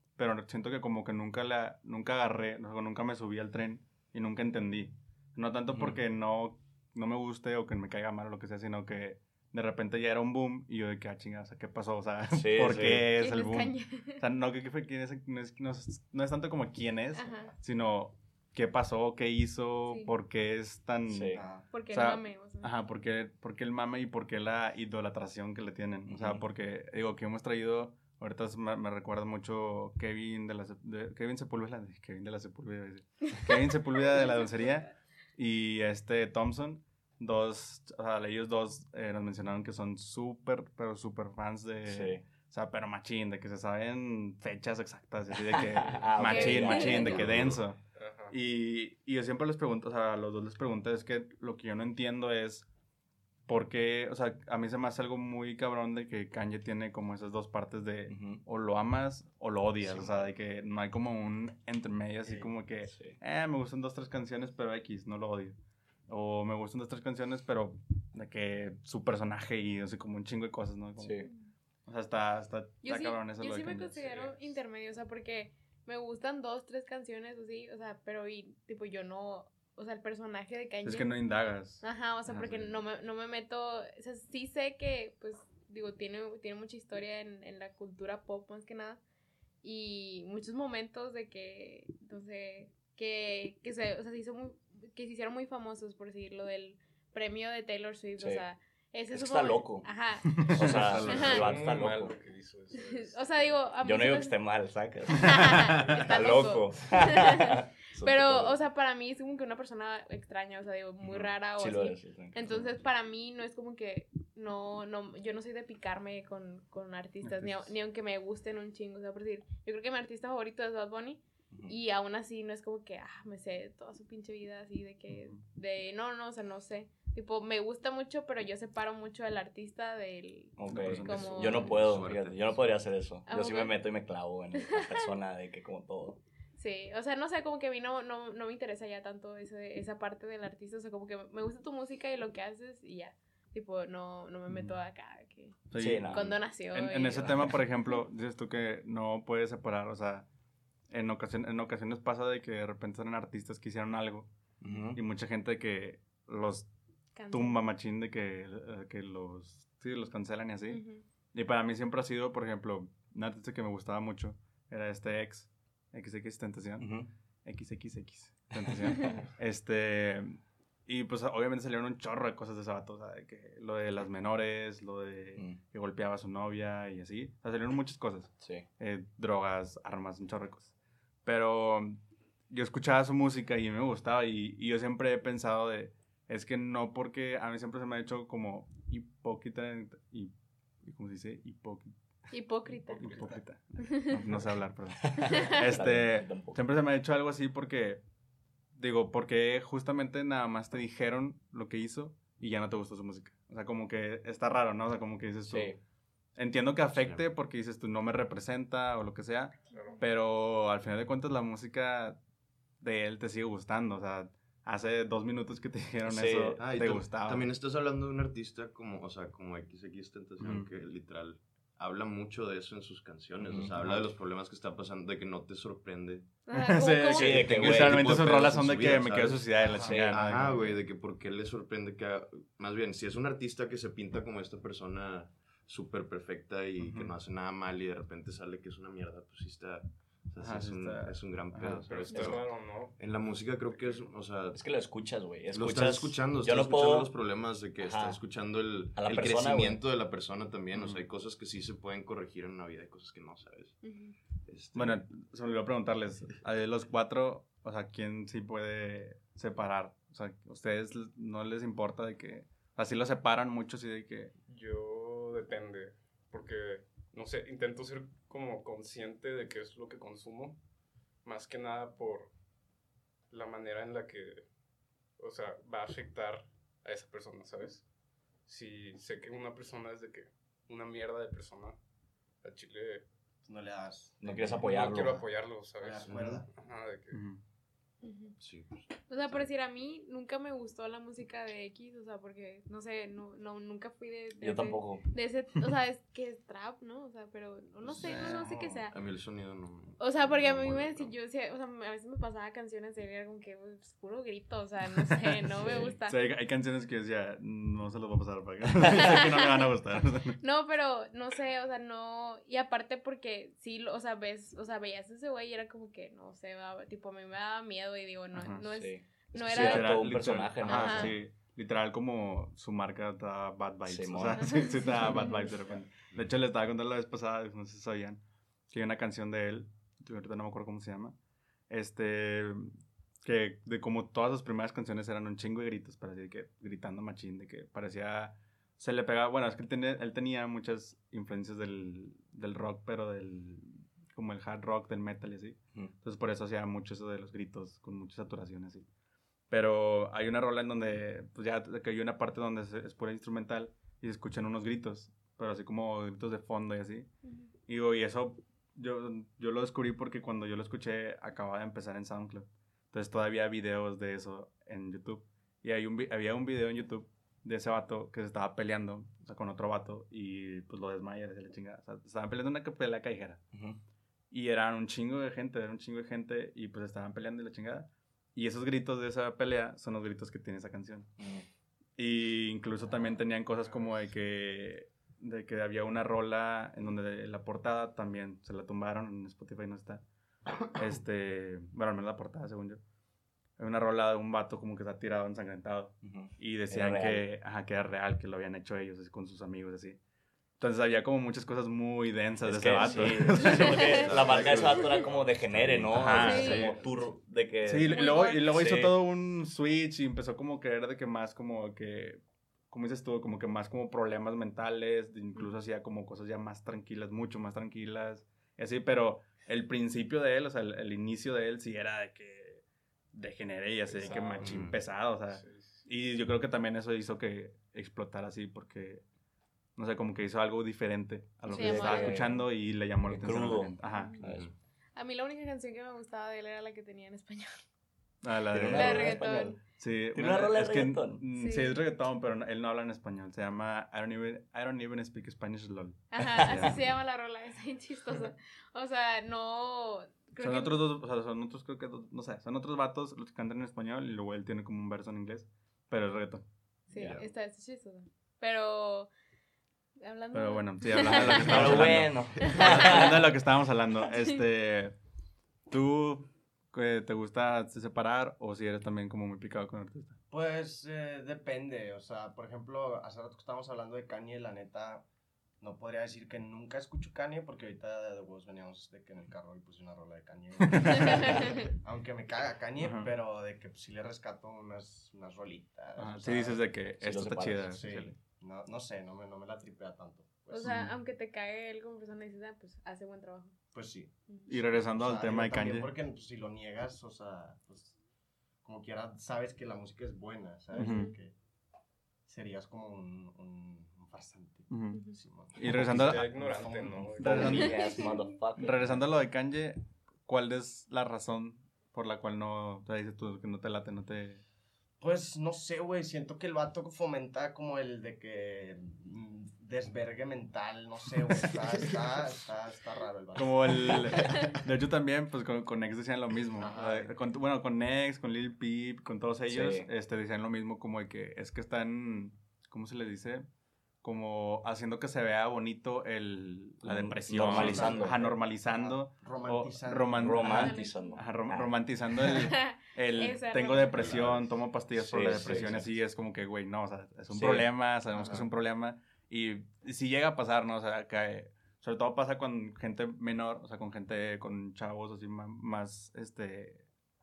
pero siento que como que nunca la, nunca agarré, o nunca me subí al tren y nunca entendí. No tanto porque no, no me guste o que me caiga mal o lo que sea, sino que de repente ya era un boom y yo de que, ah, chinga, o sea, ¿qué pasó? O sea, Sí, ¿por sí. qué es ¿Quién el boom? O sea, no, que, que fue quién es, no, es, no es- no es tanto como quién es, Ajá. sino qué pasó, qué hizo, Sí. por qué es tan... Sí. Ah, Porque O sea, no me o sea. Ajá, porque, porque el mame y porque la idolatración que le tienen. O sea, porque, digo, que hemos traído, ahorita me, me recuerda mucho Kevin de la, de, Kevin Sepúlveda, Kevin de la Sepúlveda. Kevin Sepúlveda de la dulcería y este Thompson, dos, o sea, ellos dos eh, nos mencionaron que son súper, pero súper fans de, Sí. o sea, pero machín, de que se saben fechas exactas, así de que Ah, machín, machín, de que denso. Ajá. Y, y yo siempre les pregunto, o sea, a los dos les pregunto, es que lo que yo no entiendo es por qué, o sea, a mí se me hace algo muy cabrón de que Kanye tiene como esas dos partes de Ujú. o lo amas o lo odias, Sí. o sea, de que no hay como un entre medio así Sí, como que, Sí. eh, me gustan dos, tres canciones, pero X, no lo odio. O me gustan dos, tres canciones, pero de que su personaje y así como un chingo de cosas, ¿no? Como- Sí. O sea, está, está, Yo está sí, cabrón eso yo lo de sí me Kanye. considero Sí. intermedio, o sea, porque me gustan dos, tres canciones o sí, o sea, pero y, tipo yo no, o sea, el personaje de Kanye. Es que no indagas. Ajá, o sea, porque sí. no me, no me meto, o sea, sí sé que, pues, digo, tiene, tiene mucha historia en, en la cultura pop más que nada y muchos momentos de que, no sé, que, que se, o sea, se hizo muy, que se hicieron muy famosos por decir lo del premio de Taylor Swift, o sea, ese Es está loco. Ajá. O sea, Ajá. el vato está loco. lo que hizo eso, es- O sea, digo, a mí Yo no digo que esté mal, ¿sacas? Está Está loco. Pero, o sea, para mí es como que una persona extraña, o sea, digo, muy rara o Sí así. lo es, sí, sí. Entonces, para mí no es como que no, no, yo no soy de picarme con, con artistas, ni, a- ni aunque me gusten un chingo, o sea, por decir, yo creo que mi artista favorito es Bad Bunny y aún así no es como que, ah, me sé toda su pinche vida así de que, de, no, no, o sea, no sé. Tipo, me gusta mucho, pero yo separo mucho al artista del... Ok. Como- Yo no puedo, fíjate, yo no podría hacer eso. ¿A Yo sí poco? me meto y me clavo en la persona de que como todo. Sí, o sea, no sé, como que a mí no, no, no me interesa ya tanto ese, esa parte del artista, o sea, como que me gusta tu música y lo que haces y ya. Tipo, no, no me meto acá que Sí. Sí, no. con donación. En, en ese tema, por ejemplo, dices tú que no puedes separar, o sea, en, ocasión, en ocasiones pasa de que de repente salen artistas que hicieron algo Ujú. y mucha gente que los Cancel. tumba machín de que, eh, que los, sí, los cancelan y así. Ujú. Y para mí siempre ha sido, por ejemplo, un artista que me gustaba mucho era este ex, XX Tentación. Ujú. XXX Tentación. este. Y pues obviamente salieron un chorro de cosas de ese vato, o sea, de que lo de las menores, lo de Mm, que golpeaba a su novia y así. O sea, salieron muchas cosas. Sí. eh, drogas, armas, un chorro de cosas. Pero yo escuchaba su música y me gustaba y, y yo siempre he pensado de, es que no porque a mí siempre se me ha hecho como hipócrita y, y ¿cómo se dice? Hipócrita. Hipócrita. hipócrita. No, no sé hablar, perdón. Este, siempre se me ha hecho algo así porque, digo, porque justamente nada más te dijeron lo que hizo y ya no te gustó su música. O sea, como que está raro, ¿no? O sea, como que dices tú, Sí. entiendo que afecte porque dices tú no me representa o lo que sea, pero al final de cuentas la música de él te sigue gustando. O sea, hace dos minutos que te dijeron Sí. eso, Ah, te gustaba. También estás hablando de un artista como, o sea, como XX Tentación, Ujú. que literal habla mucho de eso en sus canciones. O sea, habla de los problemas que está pasando, de que no te sorprende. ¿cómo- Sí, cómo- sí, de que, güey, de sus rolas son de que vida, me quiero ¿sabes? suicidar y la chingada. Ajá, güey, de que por qué le sorprende que... ha- Más bien, si es un artista que se pinta como esta persona súper perfecta y que no hace nada mal y de repente sale que es una mierda, pues sí está, O sea, sí Ajá, es, un, es un gran ajá, pedo. Pero está pero raro, ¿no? en la música creo que es, o sea, Es que lo escuchas, güey. lo estás escuchando, Yo estás no escuchando puedo. los problemas de que Ajá. estás escuchando el, el persona, crecimiento de la persona también. O sea, hay cosas que sí se pueden corregir en la vida, hay cosas que no, ¿sabes? Este, Bueno, se me olvidó preguntarles, a los cuatro, o sea, ¿quién sí puede separar? O sea, ¿a ustedes no les importa de que, así lo separan muchos y de que, Yo depende, porque, no sé, intento ser como consciente de qué es lo que consumo, más que nada por la manera en la que, o sea, va a afectar a esa persona, ¿sabes? Si sé que una persona es de que una mierda de persona, a Chile No le das. No quieres no apoyarlo. quiero apoyarlo, No le ¿sabes? das cuerda. Ajá, de que... sí, pues, O sea, por decir, a mí nunca me gustó la música de X, o sea, porque, no sé, no, no, nunca fui de, de Yo ese- tampoco. De ese, o sea, es que es trap, ¿no? O sea, pero no, no sé, no, no sé qué sea. a mí el sonido no. O sea, porque a mí me, si yo decía, o sea, a veces me pasaba canciones y era como que pues, puro grito, o sea, no sé, no me gusta. o sea, hay, hay canciones que decía, no se los voy a pasar para acá, que no me van a gustar. No, pero no sé, o sea, no. Y aparte porque sí, lo- o sea, ves, o sea, veías a ese güey y era como que, no sé, tipo, a mí me daba miedo y digo, no, Ajá, no es. Sí. no era- sí todo un literal, personaje, ¿no? ajá, Ajá. sí, literal como su marca da bad vibes, o Simón. sea, sí, sí da bad vibes de repente. De hecho, le estaba contando la vez pasada, no sé si sabían, que hay una canción de él, yo ahorita no me acuerdo cómo se llama, este, que de como todas sus primeras canciones eran un chingo de gritos, para decir que gritando machín, de que parecía, se le pegaba, bueno, es que él tenía, él tenía muchas influencias del, del rock, pero del, como el hard rock, del metal y así. Ujú. Entonces por eso hacía mucho eso de los gritos, con mucha saturación así. Pero hay una rola en donde, pues ya que hay una parte donde es, es pura instrumental y se escuchan unos gritos, pero así como gritos de fondo y así. Ujú. Y, digo, y eso yo, yo lo descubrí porque cuando yo lo escuché acababa de empezar en SoundCloud. Entonces todavía hay videos de eso en YouTube. Y hay un, había un video en YouTube de ese vato que se estaba peleando o sea, con otro vato y pues lo desmaya, se le chinga. O sea, estaban peleando una pelea callejera. Ujú. Y eran un chingo de gente, era un chingo de gente y pues estaban peleando y la chingada. Y esos gritos de esa pelea son los gritos que tiene esa canción. Ujú. Y incluso también tenían cosas como de que, de que había una rola en donde la portada también se la tumbaron, en Spotify no está. Este, bueno, al menos la portada, según yo. Hay una rola de un vato como que está tirado ensangrentado. Ujú. Y decían que, ajá, que era real, que lo habían hecho ellos así, con sus amigos así. Entonces había como muchas cosas muy densas Es de ese vato. sí, sí, la marca de ese vato era como de genere, ¿no? Ajá, sí. Como tour de que... Sí, y luego, y luego hizo todo un switch y empezó como que era de que más como que, como dices tú, como que más como problemas mentales, incluso hacía como cosas ya más tranquilas, mucho más tranquilas, y así, pero el principio de él, o sea, el, el inicio de él sí era de que degeneré y así, de que machín pesado, o sea, Sí, sí. y yo creo que también eso hizo que explotara así, porque, no sé, como que hizo algo diferente a lo Sí, que se estaba escuchando y le llamó la Que atención. Ajá. ¿sabes? A mí la única canción que me gustaba de él era la que tenía en español. Ah, la de- La de reggaetón. Sí, ¿Tiene una rola de es que, reggaetón? mm, Sí. Sí. es reggaetón, pero no- él no habla en español. Se llama I don't even, I don't even speak Spanish, lol. Ajá, así se llama la rola, es bien chistosa. O sea, no. creo Son que- otros dos, o sea, son otros, creo que, dos- no sé, son otros vatos los que cantan en español y luego él tiene como un verso en inglés, pero es reggaetón. Sí, Ya. está, está chistosa. Pero. Hablando. Pero bueno, sí, hablando de lo que estábamos hablando. bueno. Hablando de lo que estábamos hablando, este, ¿tú eh, te gusta separar o si eres también como muy picado con el artista? Pues eh, depende, o sea, por ejemplo, hace rato que estábamos hablando de Kanye, la neta, no podría decir que nunca escucho Kanye, porque ahorita de huevos veníamos de que en el carro y puse una rola de Kanye. Aunque me caga Kanye, Ajá. pero de que pues, sí le rescato unas, unas rolitas. Ajá, o sí dices de que esto está separas, chida. Sí, sí. No, no sé, no me, no me la tripea tanto. o Pues, sea, Mm. aunque te cae él como persona, dices, ah, pues hace buen trabajo. pues sí. Y regresando O al sea, tema de Kanye. Porque pues, si lo niegas, o sea, pues como quiera sabes que la música es buena, ¿sabes? Ujú. De que serías como un, un, un farsante. Ujú. Simón. Y regresando, ignorante, ¿no? Regresando- regresando a lo de Kanye, ¿cuál es la razón por la cual no, o sea, dices tú que no te late, no te... Pues no sé, güey, siento que el vato fomenta como el de que mm, desvergue mental, no sé, güey, está, está, está, está raro el vato. Como el... De hecho también, pues con, con Nex decían lo mismo. Ajá. Con- bueno, con Nex, con Lil Peep, con todos ellos, Sí. este, decían lo mismo como de que es que están, ¿cómo se les dice? como haciendo que se vea bonito el, la Mm, depresión. normalizando. Ajá, normalizando. Romantizando. O roman- Romantizando. Ajá, rom- Ah. romantizando el, el Esa tengo depresión, tomo pastillas por Sí, la sí, depresión, exacto. así es como que, güey, no, o sea, es un Sí. problema, sabemos que es Ajá. un problema. Y, y si llega a pasar, ¿no? O sea, que sobre todo pasa con gente menor, o sea, con gente, con chavos así ma- más, este,